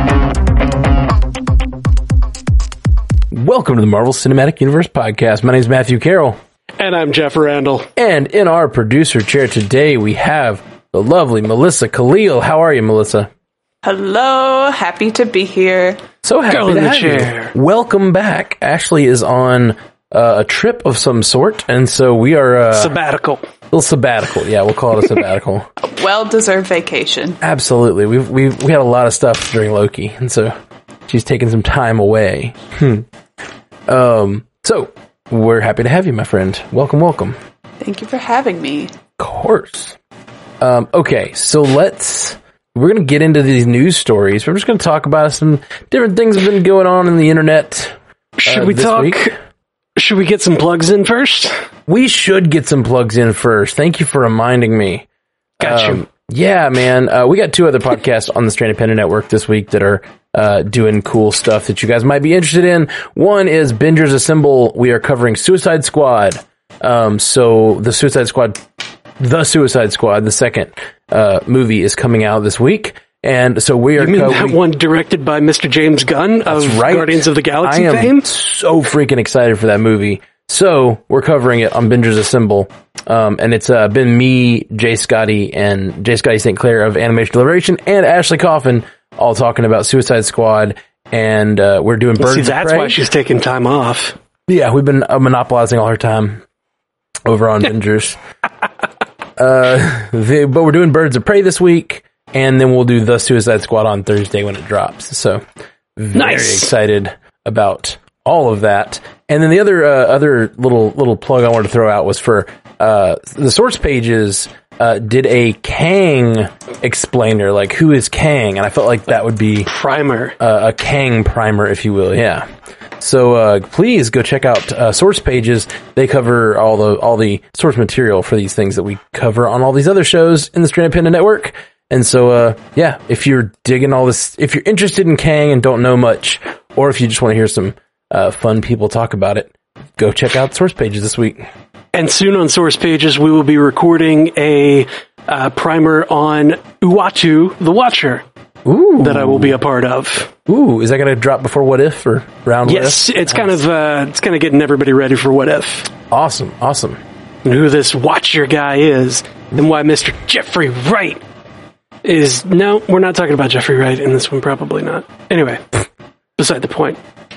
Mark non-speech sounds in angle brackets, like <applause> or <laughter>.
Welcome to the Marvel Cinematic Universe podcast. My name is Matthew Carroll, And I'm Jeff Randall. and in our producer chair today we have the lovely Melissa Khalil. How are you, Melissa? Hello, happy to be here. So happy Girl in to the have chair. you. Welcome back. Ashley is on uh, a trip of some sort, and so we are uh, Sabbatical. a little sabbatical. Yeah, we'll call it a <laughs> sabbatical. Well deserved vacation. Absolutely. We've we we had a lot of stuff during Loki, and so she's taking some time away. Hmm. Um. So we're happy to have you, my friend. Welcome, welcome. Thank you for having me. Of course. Um, okay, so let's. We're going to get into these news stories. We're just going to talk about some different things that have been going on in the internet. Should uh, we talk? week. Should we get some plugs in first? We should get some plugs in first. Thank you for reminding me. Got you. Um, yeah, man. Uh, we got two other podcasts on the Stranded Panda Network this week that are uh, doing cool stuff that you guys might be interested in. One is Bingers Assemble. We are covering Suicide Squad. Um, so the Suicide Squad, the Suicide Squad, the second uh, movie is coming out this week. And so we are. You mean co- that one directed by Mr. James Gunn of right. Guardians of the Galaxy I am fame? so freaking excited for that movie. So we're covering it on Bingers Assemble. Um, and it's uh, been me, Jay Scotty, and Jay Scotty St. Clair of Animation Deliberation, and Ashley Coffin, all talking about Suicide Squad. And uh, we're doing Birds See, that's why she's taking time off. Yeah, we've been uh, monopolizing all her time over on Bingers. <laughs> uh, the, but we're doing Birds of Prey this week, and then we'll do the Suicide Squad on Thursday when it drops. So very Nice. excited about all of that. And then the other uh, other little little plug I wanted to throw out was for uh, the source pages. Uh, did a Kang explainer, like who is Kang, and I felt like that would be Primer. uh, a Kang primer, if you will. Yeah. So uh, please go check out uh, source pages. They cover all the all the source material for these things that we cover on all these other shows in the Stranded Panda Network. And so, uh, yeah, if you're digging all this, if you're interested in Kang and don't know much, or if you just want to hear some uh, fun people talk about it, go check out source pages this week. And soon on Source Pages, we will be recording a uh, primer on Uatu, the Watcher, Ooh, that I will be a part of. ooh, is that going to drop before What If or round Yes, What If? it's kind of uh, it's kind of getting everybody ready for what if Awesome, awesome. and who this Watcher guy is, and why Mister Jeffrey Wright is. No, we're not talking about Jeffrey Wright in this one. Probably not. Anyway, beside the point.